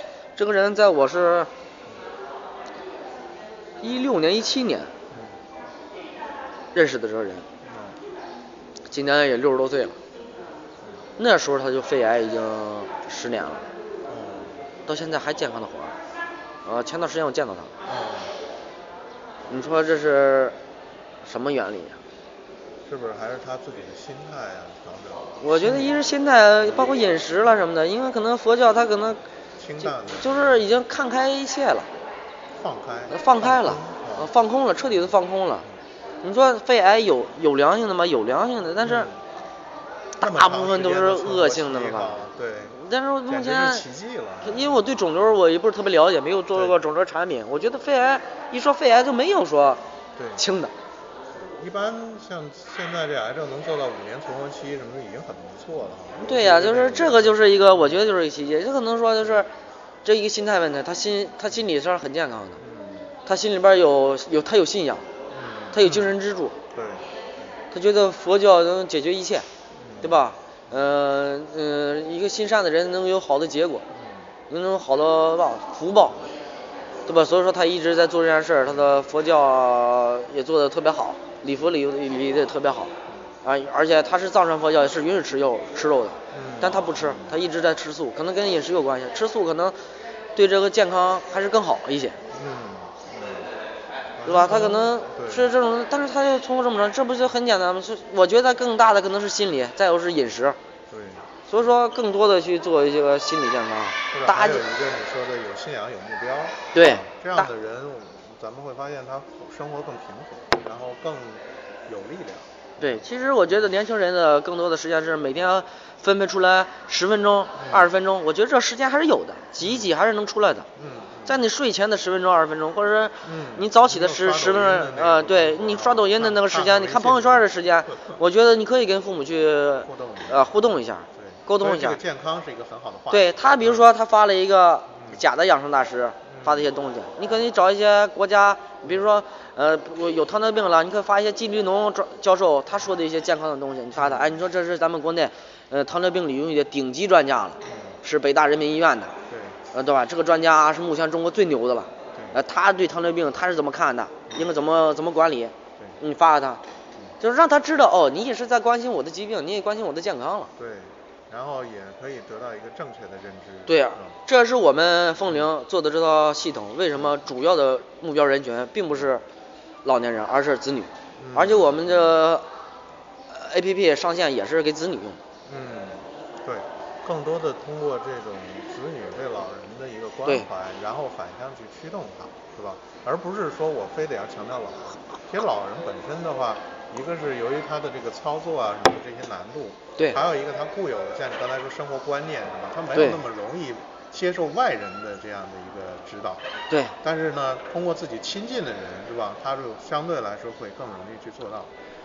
这个人在我是一六年一七年认识的这个人，嗯今年也六十多岁了，那时候他就肺癌已经十年了，到现在还健康的活着。呃，前段时间我见到他，嗯嗯，你说这是什么原理啊呀、是不是还是他自己的心态啊调整？我觉得一是心态，包括饮食了什么的，因为可能佛教他可能清就淡的就是已经看开一切了，放开呃放开了，呃空放空了，彻底的放空了。你说肺癌有有良性的吗？有良性的，但是大部分都是恶性的了吧？对。但是我目简直前是奇迹了啊因为我对肿瘤我也不是特别了解，没有做过对肿瘤产品。我觉得肺癌一说肺癌就没有说对轻的，一般像现在这癌症能做到五年存活期什么的已经很不错了。对呀、就是这个就是一个，我觉得。得就是一个奇迹。这可能说就是这一个心态问题，他心他心理上很健康的，嗯他心里边有有他有信仰，嗯他有精神支柱，对，他觉得佛教能解决一切，对吧？呃呃，一个心善的人能有好的结果，能有好的吧福报，对吧？所以说他一直在做这件事儿，他的佛教啊也做的特别好，礼佛礼礼的也特别好，啊，而且他是藏传佛教，是允许吃肉吃肉的，但他不吃，他一直在吃素，可能跟饮食有关系，吃素可能对这个健康还是更好一些。嗯嗯，对吧？他可能对是这种，但是他又存活这么长，这不就很简单吗？是我觉得更大的可能是心理，再有是饮食，对，所以说更多的去做一些心理健康或，者大还家有就一个你说的有信仰有目标，对这样的人，我们咱们会发现他生活更平衡，然后更有力量。对。其实我觉得年轻人的更多的时间是每天要分配出来十分钟、二十分钟，我觉得这时间还是有的，挤一挤还是能出来的。嗯，在你睡前的十分钟、二十分钟，或者是嗯你早起的十你有刷十抖分音的钟那，个呃，对时间你刷抖音的那个时间，看你看朋友圈的 时间看抖音信息，我觉得你可以跟父母去互动一下呃互动一下对，，沟通所以一下这个。健康是一个很好的话题。对他，比如说他发了一个嗯假的养生大师发的一些东西，你可以找一些国家，比如说呃我有糖尿病了，你可以发一些金立农教教授他说的一些健康的东西，你发嗯他，哎，你说这是咱们国内呃糖尿病领域的顶级专家了，是北大人民医院的，嗯对，呃对吧？这个专家是目前中国最牛的了，对呃他对糖尿病他是怎么看的，应该怎么怎么管理，对嗯你发给他，就是让他知道哦，你也是在关心我的疾病，你也关心我的健康了。对，然后也可以得到一个正确的认知。对啊呀、嗯这是我们凤玲做的这套系统，为什么主要的目标人群并不是老年人，而是子女，嗯而且我们的 A P P 上线也是给子女用。嗯，对，更多的通过这种子女对老人的一个关对怀，然后反向去驱动他，是吧？而不是说我非得要强调老人。其实老人本身的话，一个是由于他的这个操作啊什么这些难度，对还有一个他固有的像你刚才说生活观念是吧？他没对有那么容易接受外人的这样的一个指导。对但是呢，通过自己亲近的人，是吧？他就相对来说会更容易去做到。